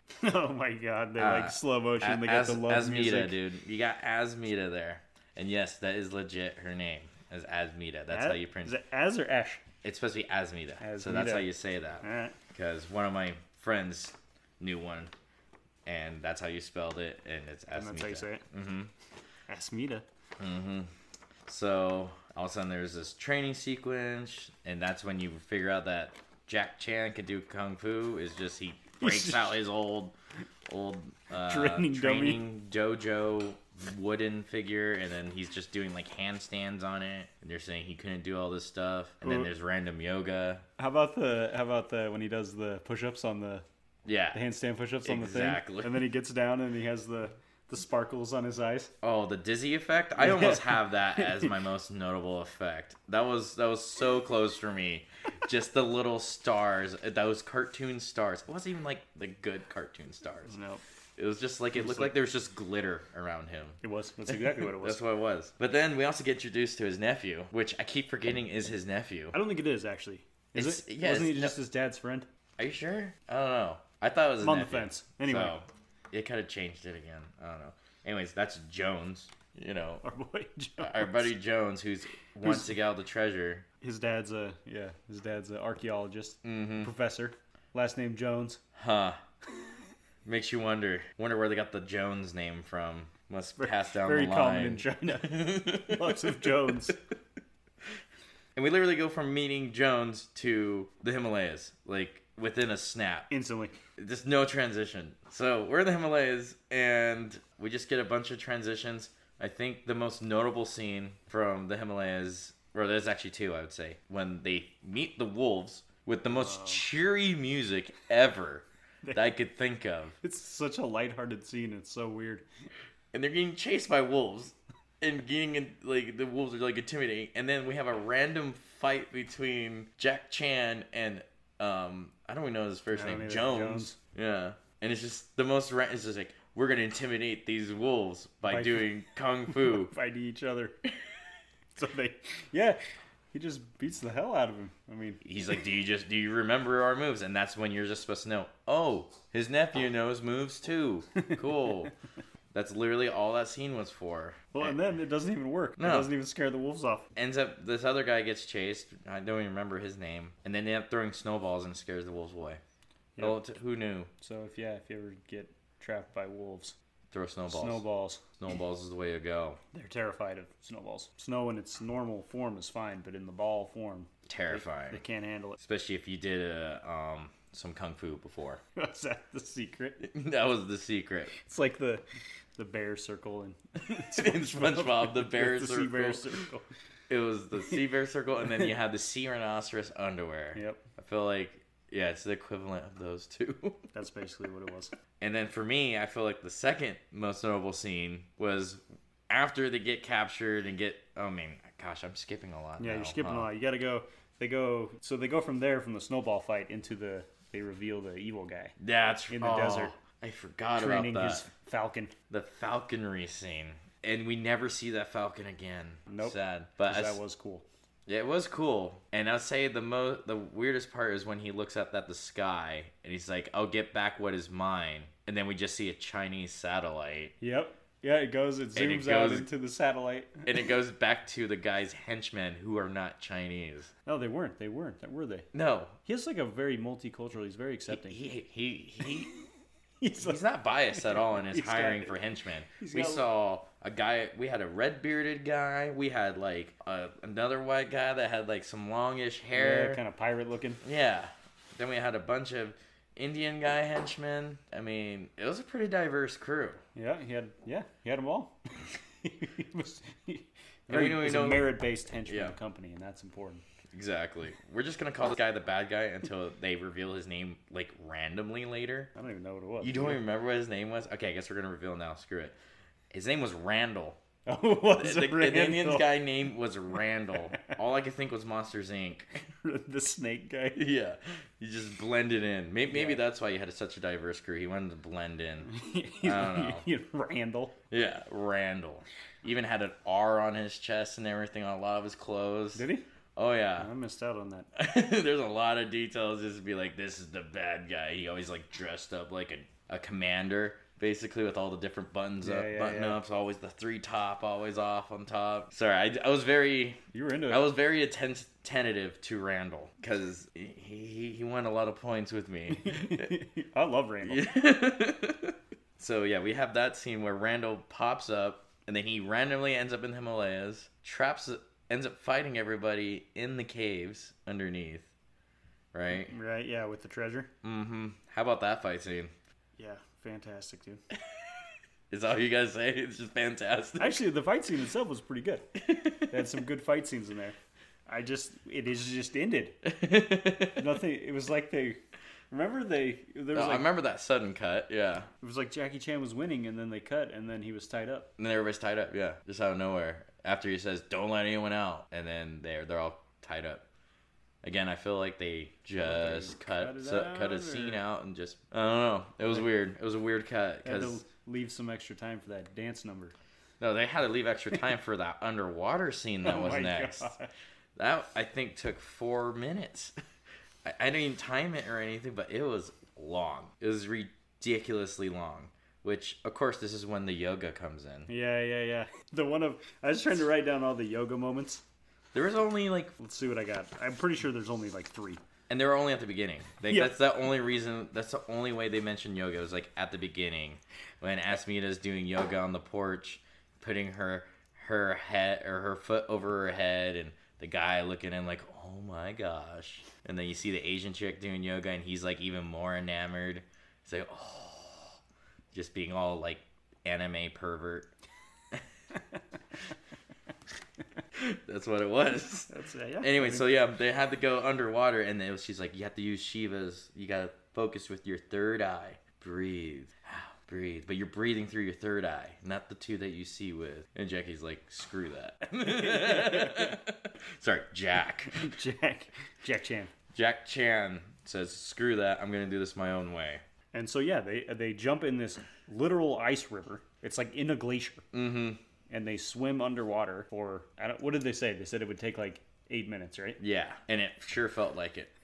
oh my god, they like Uh, slow motion. They got as, the love Asmita, music. dude you got asmita there and yes that is legit her name is asmita that's A- how you pronounce Is it it as or ash? it's supposed to be asmita, so that's Asmita. how you say that All right. because one of my friends knew one and that's how you spelled it and it's asmita And that's how you say it. Mm-hmm. Asmita. So all of a sudden there's this training sequence, and that's when you figure out that Jack Chan could do kung fu. Is just he breaks out his old old uh, Training training, dummy. dojo wooden figure, and then he's just doing like handstands on it. And they're saying he couldn't do all this stuff. And then Well- there's random yoga. How about the how about the when he does the push-ups on the, the Yeah. handstand push-ups on the Exactly. thing, and then he gets down and he has the the sparkles on his eyes. Oh, the dizzy effect. I almost have that as my most notable effect. That was that was so close for me. Just the little stars, those cartoon stars. It wasn't even like the good cartoon stars. No, It was just like it looked like there was just glitter around him. it was that's exactly what it was. That's what it was. But then we also get introduced to his nephew, which I keep forgetting is his nephew. I don't think it is actually. Is It's- it? yeah, Wasn't he it's- just his dad's friend? Are you sure? I don't know. I thought it was his I'm on the nephew. fence. Anyway. so it kind of changed it again. I don't know. Anyways, that's Jones. You know, Our boy Joe. our buddy Jones, who's wants to get all the treasure. His dad's a yeah. His dad's an archaeologist, Mm-hmm. professor. Last name Jones. Huh. Makes you wonder. Wonder where they got the Jones name from. Must pass down Very the common line. in China. Lots of Jones. and we literally go from meeting Jones to the Himalayas, like within a snap. Instantly. Just no transition. So we're in the Himalayas, and we just get a bunch of transitions. I think the most notable scene from the Himalayas, or there's actually two, I would say, when they meet the wolves with the most cheery music ever that I could think of. It's such a lighthearted scene. It's so weird. and they're getting chased by wolves and getting in, like the wolves are like intimidating and then we have a random fight between jack chan and um i don't even know his first I don't name either. jones. Jones. yeah and it's just the most. Ra- it's just like we're gonna intimidate these wolves by By- doing kung fu. fighting each other. so they, yeah, he just beats the hell out of him. I mean, He's like, do you just do you remember our moves? And that's when you're just supposed to know. Oh, his nephew knows moves too. Cool. that's literally all that scene was for. well, and then it doesn't even work. No. It doesn't even scare the wolves off. ends up this other guy gets chased. I don't even remember his name, and then they end up throwing snowballs and scares the wolves away. Yep. Oh, t- who knew? So if yeah, if you ever get trapped by wolves, Throw snowballs. snowballs. snowballs is the way to go. They're terrified of snowballs. Snow in its normal form is fine, but in the ball form, they Terrifying, can't handle it. especially if you did a, um some kung fu before. Is that the secret? that was the secret. It's like the the bear circle and In SpongeBob, the bear the circle. sea bear circle. It was the sea bear circle, and then you had the sea rhinoceros underwear. Yep, I feel like yeah, it's the equivalent of those two. that's basically what it was. And then for me, I feel like the second most notable scene was after they get captured and get. oh, I mean, gosh, I'm skipping a lot. Yeah, now, uh, you're skipping huh? a lot. You got to go. They go. So they go from there, from the snowball fight, into the. They reveal the evil guy That's In the oh, desert. I forgot about training that. his falcon. The falconry scene, and we never see that falcon again. Nope. Sad, but 'cause I s- That was cool. yeah, it was cool. And I'd say the mo the weirdest part is when he looks up at the sky and he's like, "I'll get back what is mine," and then we just see a Chinese satellite. Yep. Yeah, it goes. It And it zooms out goes- into the satellite. And it goes back to the guy's henchmen who are not Chinese. No, they weren't. They weren't. That were they? No, He has like a very multicultural. He's very accepting. he he he he's like, he's not biased at all in his He's got- hiring for henchmen. he's We got- saw a guy. We had a red bearded guy. We had like a, another white guy that had like some longish hair. yeah, kind of pirate looking. yeah. Then we had a bunch of Indian guy henchmen. I mean, it was a pretty diverse crew. Yeah, he had. Yeah, he had them all. he was, he, And we very, know we he's don't- a merit-based henchman Yeah. of the company, and that's important. Exactly. We're just gonna call this guy the bad guy until they reveal his name like randomly later. I don't even know what it was. You don't even remember what his name was? Okay, I guess we're gonna reveal now. Screw it. His name was Randall. Oh, was the, it the Indians Randall? guy name was Randall. All I could think was Monsters Inc. the snake guy. yeah, he just blended in. Maybe, maybe Yeah. that's why he had such a diverse crew. He wanted to blend in. don't know. You- Randall. Yeah, Randall. Even had an R on his chest and everything on a lot of his clothes. Did he? Uh-huh. Oh yeah. I missed out on that. There's a lot of details just to be like, this is the bad guy. He always like dressed up like a, a commander, basically with all the different buttons Yeah, up, yeah, button yeah. ups, always the three top, always off on top. Sorry, I, I was very You were into I it. was very atten- tentative to Randall because he, he he won a lot of points with me. I love Randall. so yeah, we have that scene where Randall pops up and then he randomly ends up in the Himalayas, traps, ends up fighting everybody in the caves underneath. Right? Right? Yeah, with the treasure. Mm-hmm. How about that fight scene? Yeah, fantastic, dude. Is that all you guys say? It's just fantastic. Actually, the fight scene itself was pretty good. They had some good fight scenes in there. I just, it is just ended. Nothing. It was like they. Remember they? There No, was Oh, I like, remember that sudden cut. Yeah. it was like Jackie Chan was winning, and then they cut, and then he was tied up. And then everybody's tied up, yeah. Just out of nowhere. After he says, Don't let anyone out and then they're they're all tied up. Again, I feel like they just cut cut it cut, so, cut a out, scene or- out and just I don't know. It was weird. It was a weird cut They had to because leave some extra time for that dance number. no, they had to leave extra time for that underwater scene that was next. Oh God. That I think took four minutes. I, I didn't even time it or anything, but it was long. It was ridiculously long. Which, of course, this is when the yoga comes in. Yeah, yeah, yeah. The one of I was trying to write down all the yoga moments. There was only like Let's see what I got. I'm pretty sure there's only like three. And they were only at the beginning. Like Yeah. that's the only reason. That's the only way they mentioned yoga was like at the beginning, when Asmita's doing yoga on the porch, putting her her head or her foot over her head, and the guy looking in like, oh my gosh. And then you see the Asian chick doing yoga, and he's like even more enamored. He's like, oh, just being all like anime pervert. that's what it was. That's uh, yeah. Anyway, so yeah, they had to go underwater, and it was, she's like, "You have to use Shiva's. You gotta focus with your third eye. Breathe, out, breathe. But you're breathing through your third eye, not the two that you see with." And Jackie's like, "Screw that." Sorry, Jack. Jack Jack Chan. Jack Chan says, "Screw that. I'm gonna do this my own way." And so yeah, they they jump in this literal ice river. It's like in a glacier. Mm-hmm. And they swim underwater for I don't. What did they say? They said it would take like eight minutes, right? Yeah, and it sure felt like it.